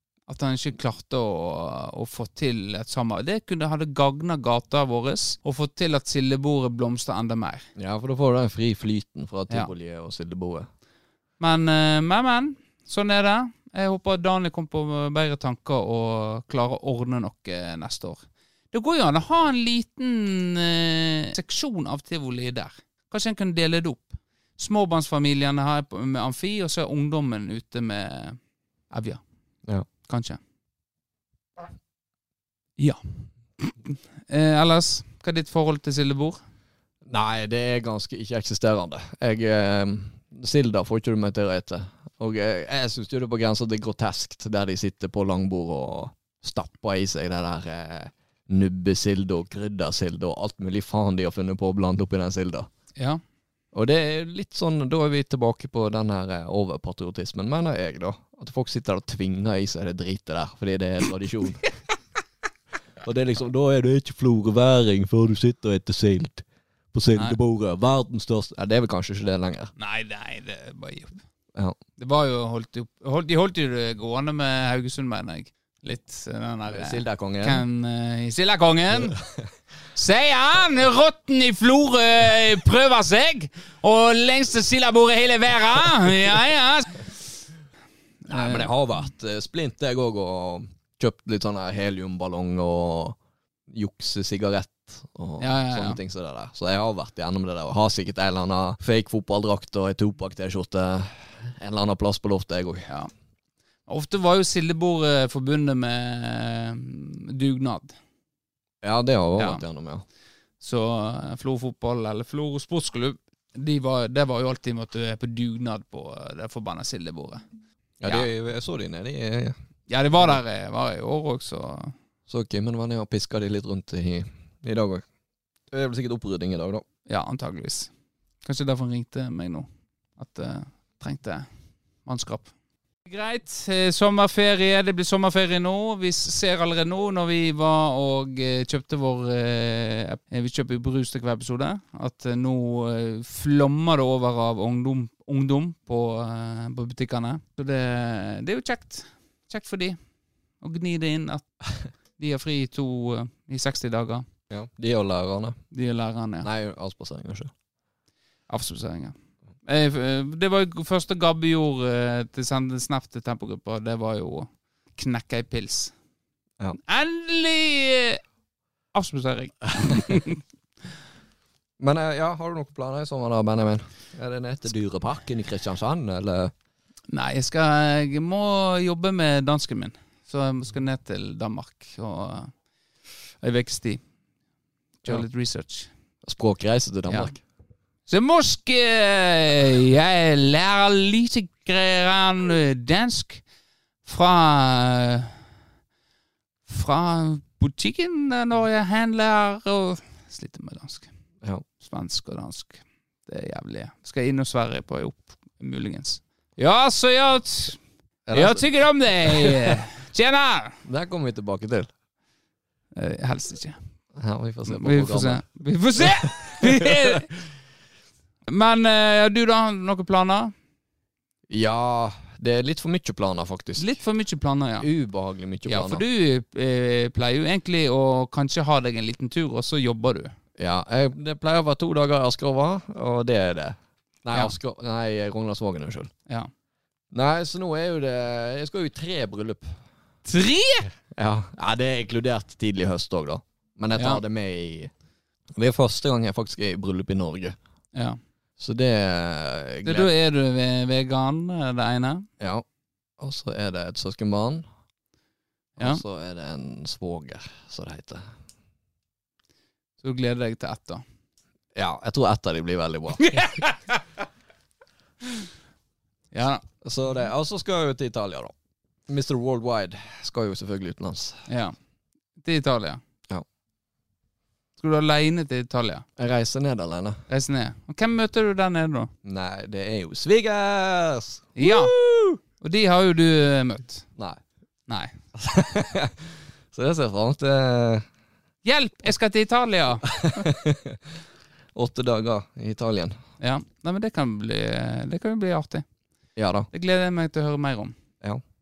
At han ikke klarte å, å få til et samarbeid. Det kunne hadde gagna gata vår og fått til at sildebordet blomstrer enda mer. Ja, for da får du den fri flyten fra tivoliet og sildebordet. Men, eh, men, men. Sånn er det. Jeg håper at Daniel kommer på bedre tanker og klarer å ordne noe neste år. Det går jo an å ha en liten eh, seksjon av tivoli der. Kanskje en kunne dele det opp. Småbarnsfamiliene her på- med amfi, og så er ungdommen ute med evja. Ja. Kanskje. Ja. eh, ellers, hva er ditt forhold til sildebord? Nei, det er ganske ikke-eksisterende. Jeg eh, Silda får ikke du meg til å ete. Og jeg, jeg syns det er på grensa til groteskt, der de sitter på langbord og stapper i seg det der eh, nubbesilde og kryddersilde og alt mulig faen de har funnet på å blande oppi den silda. Ja. Og det er litt sånn, da er vi tilbake på den her eh, overpatriotismen, mener jeg, da. At folk sitter og tvinger i seg det dritet der, fordi det er tradisjon. og det er liksom, da er du ikke floreværing før du sitter og etter sild på sildebordet. Verdens største Ja, det er vel kanskje ikke det lenger. Nei, nei, det er bare gi opp. Ja. Det var jo holdt opp, holdt, De holdt jo det gående med Haugesund, mener jeg. Litt eh, den der eh, Sildekongen. Kan uh, Sildakongen. Sier han! Rotten i Florø prøver seg! Og lengste sildabordet i hele verden! Ja, ja. Nei, men jeg har vært eh, splint, jeg òg, og kjøpt litt sånn her heliumballong og juksesigarett. Og Ja, ja, ja. sånne ting som det der. Så jeg har vært gjennom det der. Og har sikkert en eller annen fake fotballdrakt og ei Topak-T-skjorte en eller annen plass på loftet, jeg òg. ja. Ofte var jo sildebordet forbundet med eh, dugnad. Ja, det har jeg Ja. vært gjennom, ja. Så eh, Florø fotball eller Florø sportsklubb, de var, det var jo alltid med at du er på dugnad på eh, det forbanna sildebordet. ja, de- Jeg så de nede i Ja, det var der jeg var i år òg, så Så Kimmen var nede og piska de litt rundt i, i dag òg. Det er vel sikkert opprydding i dag, da. ja, antageligvis. Kanskje derfor han ringte meg nå. At jeg trengte mannskap. Greit. eh, Sommerferie. Det blir sommerferie nå. Vi ser allerede nå, når vi var og eh, kjøpte vår eh, eh, Vi kjøper jo brus til hver episode, at eh, nå eh, flommer det over av ungdom, ungdom på, eh, på butikkene. Så det, det er jo kjekt. Kjekt for de å gni det inn at de har fri i to, eh, i 60 dager. Ja. De og lærerne. De lærerne. Nei, avspasering, ikke. Avspaseringer. Eh, Det var jo første Gabbe gjorde eh, til å sende en snap til Tempogruppa. Det var jo å knekke ei pils. Ja. Endelig eh, avspasering. Men eh, ja, har du noen planer i sommer da, Benjamin? Er det ned til Dyreparken i Kristiansand, eller? Nei, jeg, skal, jeg må jobbe med dansken min. Så jeg skal ned til Danmark og eh, ei ukes tid. Ja. Gjøre litt research. Språkreise til Danmark? Så måske øh, jeg lærer lite grann dansk fra, øh, fra butikken øh, når jeg handler og sliter med dansk. Ja. Svensk og dansk. Det er jævlig. Skal inn og Sverige på jobb, muligens. Ja, så jeg, jeg tykker om deg. Tjena! Der kommer vi tilbake til. Eh, Helst ikke. Ja, vi får se på Vi får se. programmet. Vi får se! Men eh, du, da? Noen planer? Ja, det er litt for mye planer, faktisk. Litt for mye planer, ja. Ubehagelig mye planer. Ja, for du eh, pleier jo egentlig å kanskje ha deg en liten tur, og så jobber du. Ja, jeg, det pleier å være to dager i Askerova, og det er det. Nei, Ja. Asker... Nei, Rognaldsvågen, unnskyld. Ja. Nei, så nå er jo det Jeg skal jo i tre bryllup. Tre?! Ja, ja det er inkludert tidlig i høst òg, da. Men jeg tar Ja. det med i Det er første gang jeg faktisk er i bryllup i Norge. Ja. Så det gleder Så da er du ve- vegan, eh, det ene. Ja. Og så er det et søskenbarn. Ja. Og så er det en svoger, som det heter. Så du gleder deg til ett, da. Ja, jeg tror ett av de blir veldig bra. Ja. så det, og så skal jeg jo til Italia, da. Mr. Worldwide skal jo selvfølgelig utenlands. ja. Til Italia. Ja. Skal du aleine til Italia? Jeg reiser ned alene. Reise ned. Og hvem møter du der nede, da? Nei, det er jo svigers! Ja. Og de har jo du eh, møtt. Nei. Nei. Så det ser jeg fram til. eh, Hjelp, jeg skal til Italia! Åtte dager i Italien. Ja, Nei, men det kan, bli, det kan jo bli artig. Ja da. Det gleder jeg meg til å høre mer om. Ja.